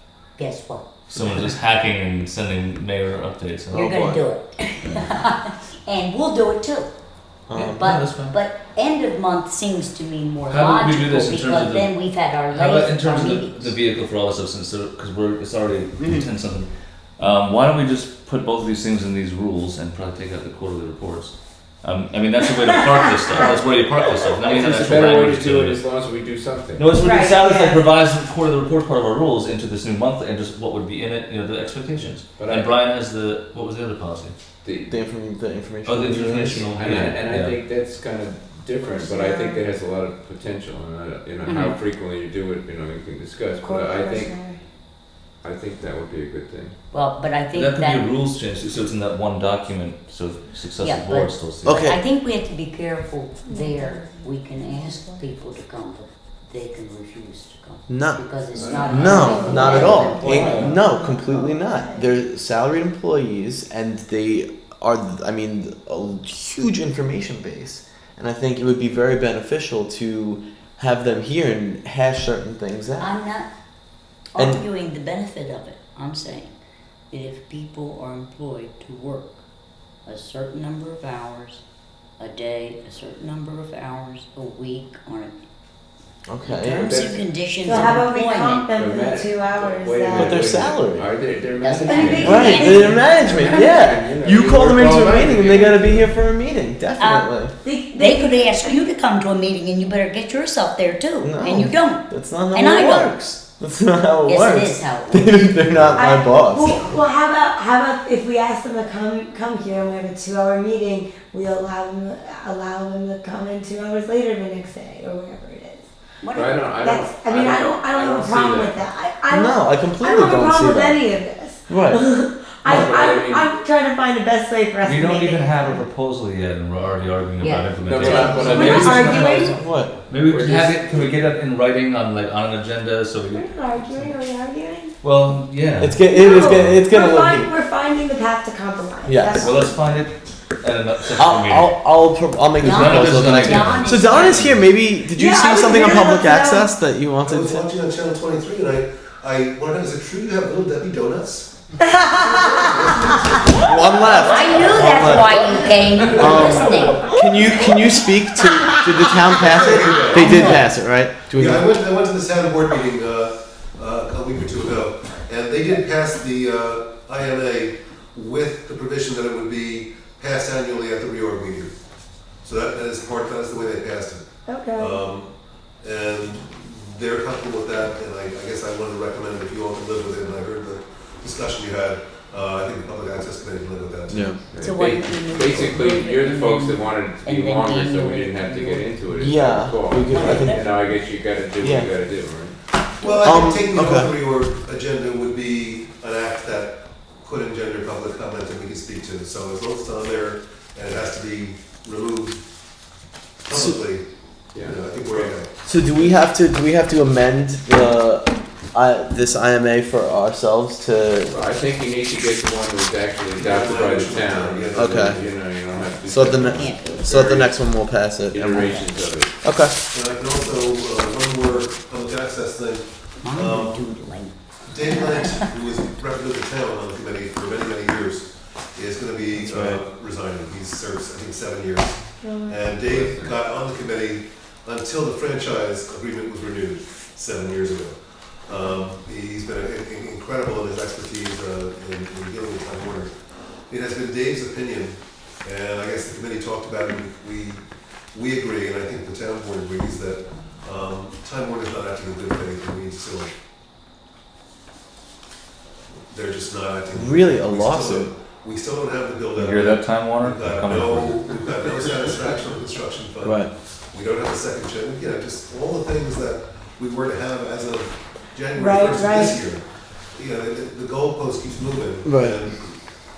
guess what? someone just hacking and sending mayor updates. And, You're Oh, gonna boy. do it. And we'll do it too. Um, But, Oh, that's fine. but end of month seems to me more How about we do logical this in terms of because the- then we've had our How about in last, our terms of the, meetings. the vehicle for all this stuff, since because we're it's already Mm. ten something. Um, why don't we just put both of these things in these rules and probably take out the quarterly reports? Um, I mean, that's a way to park this stuff. That's where you park this stuff. Not If even there's a actual better way language to do it, it. as long as we do something. No, it's what it Right, sounds like yeah. provides the quarterly report part of our rules into this new month and just what would be in it, you know, the expectations. But and I- Brian has the what was the other policy? The- the, inform- the information. Oh, the informational. And I, yeah, and yeah. I think that's kind of different, but I think that has a lot of potential, and I, don't- you know, how Mm-hmm. frequently you do it, you know, we can discuss, but I think, I think that would be a good thing. well, but I think that could be that, a rules change, so it's in that one document, so Yeah, successive but- boards still see. Okay. I think we have to be careful there. We can ask people to come, but they can refuse to come. No, Because it's No. not. no, not at all. Why? no, completely not. They're salaried employees, and they are. I mean, a huge information base, and I think it would be very beneficial to have them here and hash certain things out. I'm not And- arguing the benefit of it. I'm saying that if people are employed to work a certain number of hours a day, a certain number of hours a week on a Okay. terms and conditions So of how about we employment. comp them for They're the mad- two hours uh, wait a But they're minute, that. wait a minute. salaried. Are they, they're That's managing what I it. think. Right, they're management. Yeah. You call them into a meeting, and they gotta be here for a meeting. Definitely. Um, They, They could ask you to come to a meeting and you better get yourself there too, and you No. don't. That's not how And I it don't. works. That's not how it Yes, works. it is how it works. They're not my I- boss. Well, well, how about how about if we ask them to come come here and we have a two hour meeting, we allow them allow them to come in two hours later the next day or whatever it is. But I don't, I don't. That's I mean I don't I don't, have a see problem that. with that. I, I don't, No, I I completely don't have a don't see problem with that. any of this. Right. I, No, but I mean- I, I'm trying to find the best way for us We to don't make even it. have a proposal yet, and we're already arguing Yeah. about No, implementation. but I, but I We're not mean, arguing. What? Maybe we We're can have just- it. Can we get it in writing on like on an agenda? So we. We're not arguing. Are we arguing? Well, yeah. It's get, it is No, get, it's gonna we're, look. find, we're finding the path to compromise. Yes. That's well, all. let's find it at another session I'll, meeting. I'll, I'll, pro- I'll make this Don- proposal the next Don time. is So Don is here. Maybe did you Yeah, I see was something on here, public yeah. access that you I wanted was to? watching on Channel 23 and I, I wondered, is it true you have Little Debbie donuts? One I left. knew that's why you came, you were Um, listening. Can you can you speak to did the town pass it? They did pass it, right? Do we Yeah, I know? went, I went to the Saturn board meeting uh, uh, a week or two ago, and they did pass the uh, IMA with the provision that it would be passed annually at the reorg meeting. So that, that is part, that's the way they passed it. Okay. Um, and they're comfortable with that, and I, I guess I wanted to recommend if you all can live with it, and I heard the discussion you had, uh, I think the Public Access Committee can live with that too. Yeah. So what do you need? Basically, you're the folks that wanted it to be And then longer, do so you- we didn't have to get into it. is Yeah, the call. we could- I think- And now I guess you gotta do what you Yeah. gotta do, right? Well, I Um, think taking the okay. open reorg agenda would be an act that could engender public comment that we could speak to, so as long as it's on there and it has to be removed So- publicly, you know, I think we're okay. So do we have to do we have to amend the I, this IMA for ourselves to Well, I think you need to get the one that was actually adopted by the town. Okay. You know, you don't have to. so at the different ne- so at the next one we'll pass it. and we'll- Iterations of it. Okay. And I can also, uh, one more public access thing, Mine Um, would do like Dave Lent, who was represented the town on the committee for many, many years, is gonna be uh, resigning, he serves, I think, seven years. And Dave got on the committee until the franchise agreement was renewed seven years ago. Um, he's been in- in- incredible in his expertise uh, in, in dealing with town order. It has been Dave's opinion, and I guess the committee talked about it, and we, we agree, and I think the town board agrees that, um, time Warner is not acting in good faith, and we need to sue it. They're just not acting. Really, a We still don't- lawsuit? We still don't have the build You out. hear that, Time Warner? We've got Coming no, for it. we've got no satisfaction on construction fund. Right. We don't have a second gen, you know, just all the things that we were to have as of January Right, first of this year. You know, the, the goalpost keeps moving. Right. and-